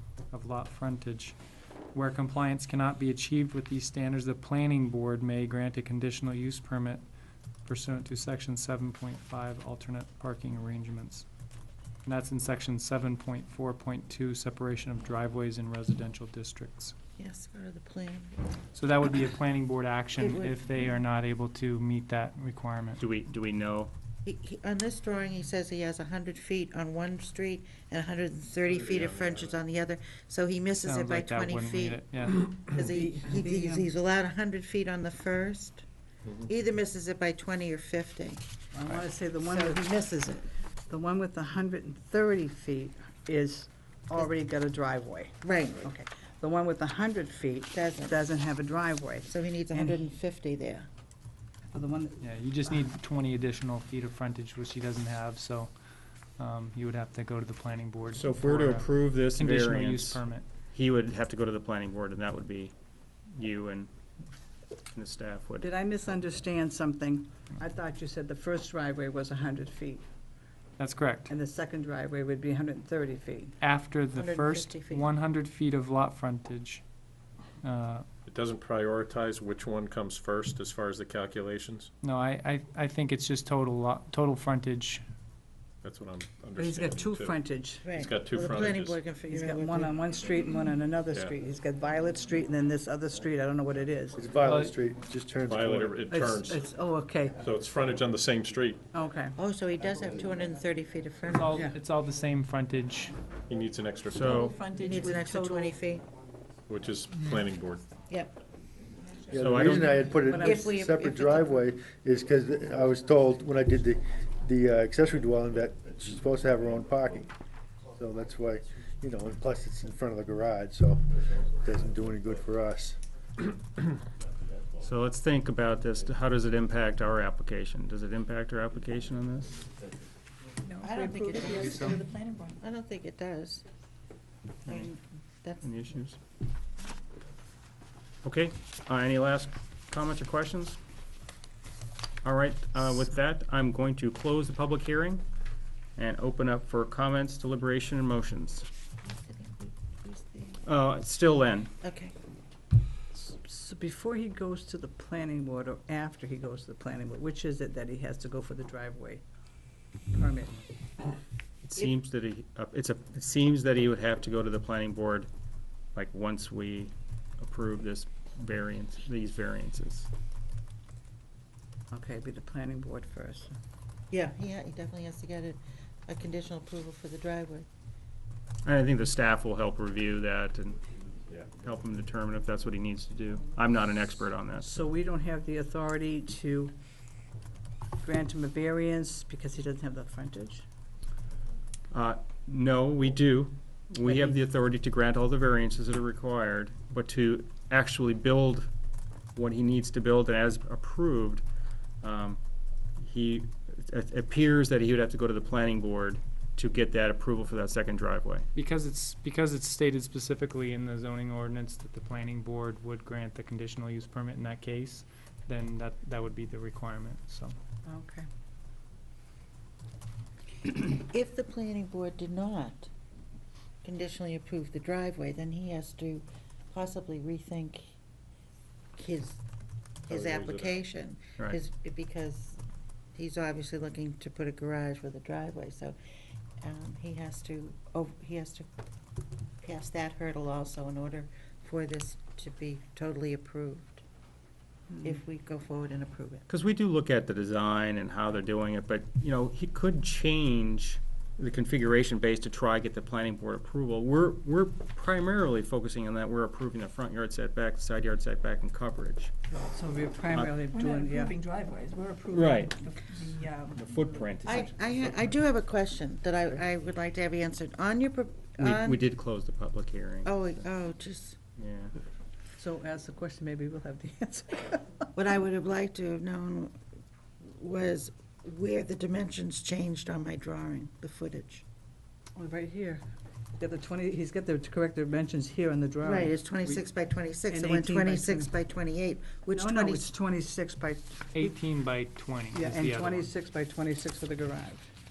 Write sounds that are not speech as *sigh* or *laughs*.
of lot frontage. Where compliance cannot be achieved with these standards, the planning board may grant a conditional use permit pursuant to section seven point five alternate parking arrangements. And that's in section seven point four point two, separation of driveways in residential districts. Yes, go to the plan. So that would be a planning board It action would. if they are not able to meet that requirement. Do we, do we know? He- he- On this drawing, he says he has 100 feet on one street and 130 feet of frontage on the other, so he misses it Sounds by like that 20 wouldn't meet feet. it, yeah. Because he, he- The, he's um, he's allowed 100 feet on the first, either misses it by 20 or 50. I want to say the one So he with, misses it. the one with the hundred and thirty feet is already got a driveway. Right, Okay. The one with the hundred feet Doesn't. doesn't have a driveway. so he needs 150 there. So the one, Yeah, you just need twenty additional feet of frontage, which he doesn't have, so, um, you would have to go to the planning board. So if we were to for a approve this Conditional use variance, permit. he would have to go to the planning board, and that would be you and and the staff would. did I misunderstand something? I thought you said the first driveway was hundred feet, That's correct. and the second driveway would be hundred and thirty feet. After the 150 first feet. one hundred feet of lot frontage, uh, It doesn't prioritize which one comes first as far as the calculations? no, I, I, I think it's just total lot, total frontage. That's what I'm understanding. But he's got two too. frontage. Right. got two Well, The planning frontages. board can He's figure got out one what on one street and one on another Yeah. street. He's got Violet Street and then this other street, I don't know what it is. It's Well, Violet Street, it just turns Violator, corner. it It's- turns, It's, oh, okay, so it's frontage on the same street. okay. the- oh, so he does have 230 feet of It's all, frontage. Yeah. it's all the same frontage. He needs an extra, So, He frontage needs an extra 20 feet. which is planning board. Yep, Yeah, the So I don't- reason I had put it in When I a was- If we- if separate it's a- driveway is because I was told when I did the, the uh, accessory dwelling that she's supposed to have her own parking. So that's why, you know, and plus it's in front of the garage, so it doesn't do any good for us. so let's think about this. How does it impact our application? Does it impact our application on this? I don't think it does. goes to the planning board. I don't think it does. I mean, that's, Any issues? Okay, uh, any last comments or questions? All right, uh, with that, I'm going to close the public hearing and open up for comments, deliberation, and motions. Uh, Still Len, okay. So before he goes to the planning board, or after he goes to the planning board, which is it that he has to go for the driveway permit? it seems that he, uh, it's a, it seems that he would have to go to the planning board, like, once we approve this variance, these variances. Okay, be the planning board first. Yeah, he, ha- he definitely has to get a, a conditional approval for the driveway. And I think the staff will help review that and Yeah. help him determine if that's what he needs to do. I'm not an expert on that. So we don't have the authority to grant him a variance because he doesn't have the frontage? Uh, No, we do. But We have he- the authority to grant all the variances that are required, but to actually build what he needs to build as approved, um, he, it appears that he would have to go to the planning board to get that approval for that second driveway. Because it's, because it's stated specifically in the zoning ordinance that the planning board would grant the conditional use permit in that case, then that, that would be the requirement, so. Okay. If the planning board did not conditionally approve the driveway, then he has to possibly rethink his, How he lays his it out. application. Right. His- Because he's obviously looking to put a garage with a driveway, so, um, he has to, oh, he has to pass that hurdle also in order for this to be totally approved, if we go forward and approve it. Because we do look at the design and how they're doing it, but, you know, he could change the configuration base to try get the planning board approval. We're, we're primarily focusing on that, we're approving the front yard setback, the side yard setback, and coverage. So we're primarily We're not doing, yeah. approving driveways, we're approving. Right. the- The, um, The footprint. I, I, ha- I do have a question that I, I would like to have answered. On your, pro- We, on. we did close the public hearing. um, Oh, oh, just, Yeah. So ask the question, maybe we'll have the *laughs* answer. what I would have liked to have known was where the dimensions changed on my drawing, the footage. Oh, Right here. Got the twenty, he's got the correct dimensions here on the drawing. Right, it's twenty-six by twenty-six, And it went 18 by twenty-six by twenty-eight, which No, no, twenty, it's twenty-six by Eighteen by twenty is the Yeah, other one. and twenty-six by twenty-six for the garage.